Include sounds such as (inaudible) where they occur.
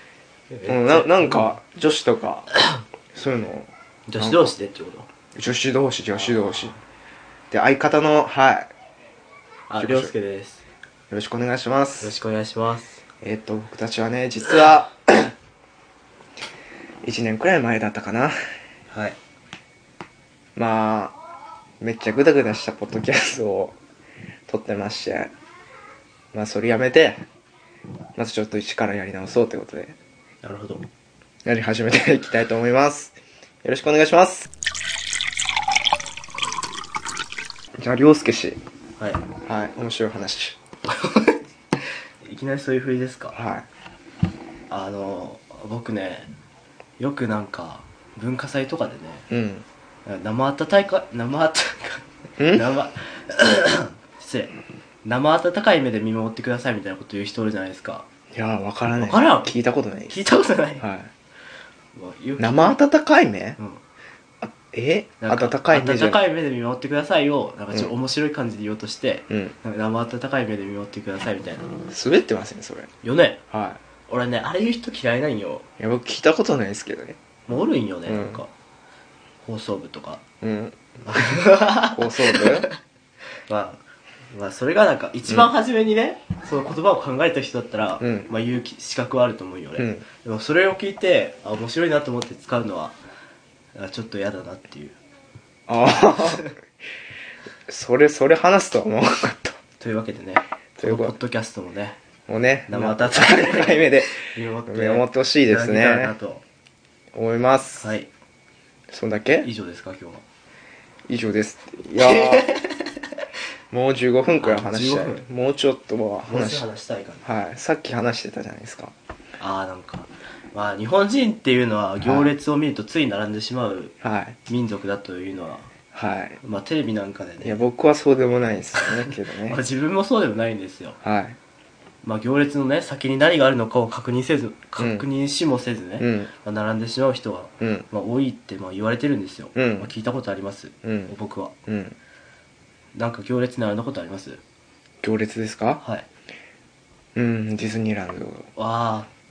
でうん、ななんか女子とかそういうの女子同士でってこと女子同士女子同士で相方のはいよあ、自己紹介りょうすけです。ろしくお願いしますよろしくお願いします。えっ、と、僕たちはね、実は、1年くらい前だったかな。はい。まあ、めっちゃグダグダしたポッドキャストを撮ってまして、まあ、それやめて、まずちょっと一からやり直そうということで、なるほど。やり始めていきたいと思います。よろしくお願いします。じゃあ、りょうすけ氏。はい。はい、面白い話。いきなりそういうふりですかはい。あの僕ねよくなんか文化祭とかでうん。ね生温かいか生温かんい生 (coughs) 失礼生温かい目で見守ってくださいみたいなこと言う人おるじゃないですかいやー、わからない。わからん聞いたことない。聞いたことない、はい。もうよく生温かい目うんえなんか温かい目じゃ温んかい目で見守ってくださいをなんかちょっと面白い感じで言おうとして、うんなんか生温かい目で見守ってくださいみたいな滑ってますねそれよねは俺ねあれ言う人嫌いなんよいいや僕聞いたことないですけどねもうおるんよね、うんなんか放送部とかうん放送部まあ、まあそれがなんか一番初めにね、その言葉を考えた人だったら、うんまあ言うき資格はあると思うよ俺、うんでもそれを聞いてあ面白いなと思って使うのはあちょっと嫌だなっていうああそれそれ話すとは思わなかっというわけでねとこいうのこポとッドキャストもねたもうね生温温かかいい目で見守って (laughs) 見守ってほしいですねいただけたらなと思いますはいそんだけ以上ですか今日は以上ですいやーもう15分くらい話したいあ15もうちょっとはもう話すしぐ話したいかなはいさっき話してたじゃないですかああなんかまあ日本人っていうのは行列を見るとつい並んでしまうはい民族だというのははいまあテレビなんかでねいや僕はそうでもないですよねけ (laughs) どねまあ、自分もそうでもないんですよはいまあ、行列のね先に何があるのかを確認せずうん確認しもせずね、うんまあ、並んでしまう人が、うんまあ、多いってまあ言われてるんですよ、うんまあ、聞いたことあります、うん僕はうんなんか行列並んだことあります行列ですかはいうんディズニーランドわあ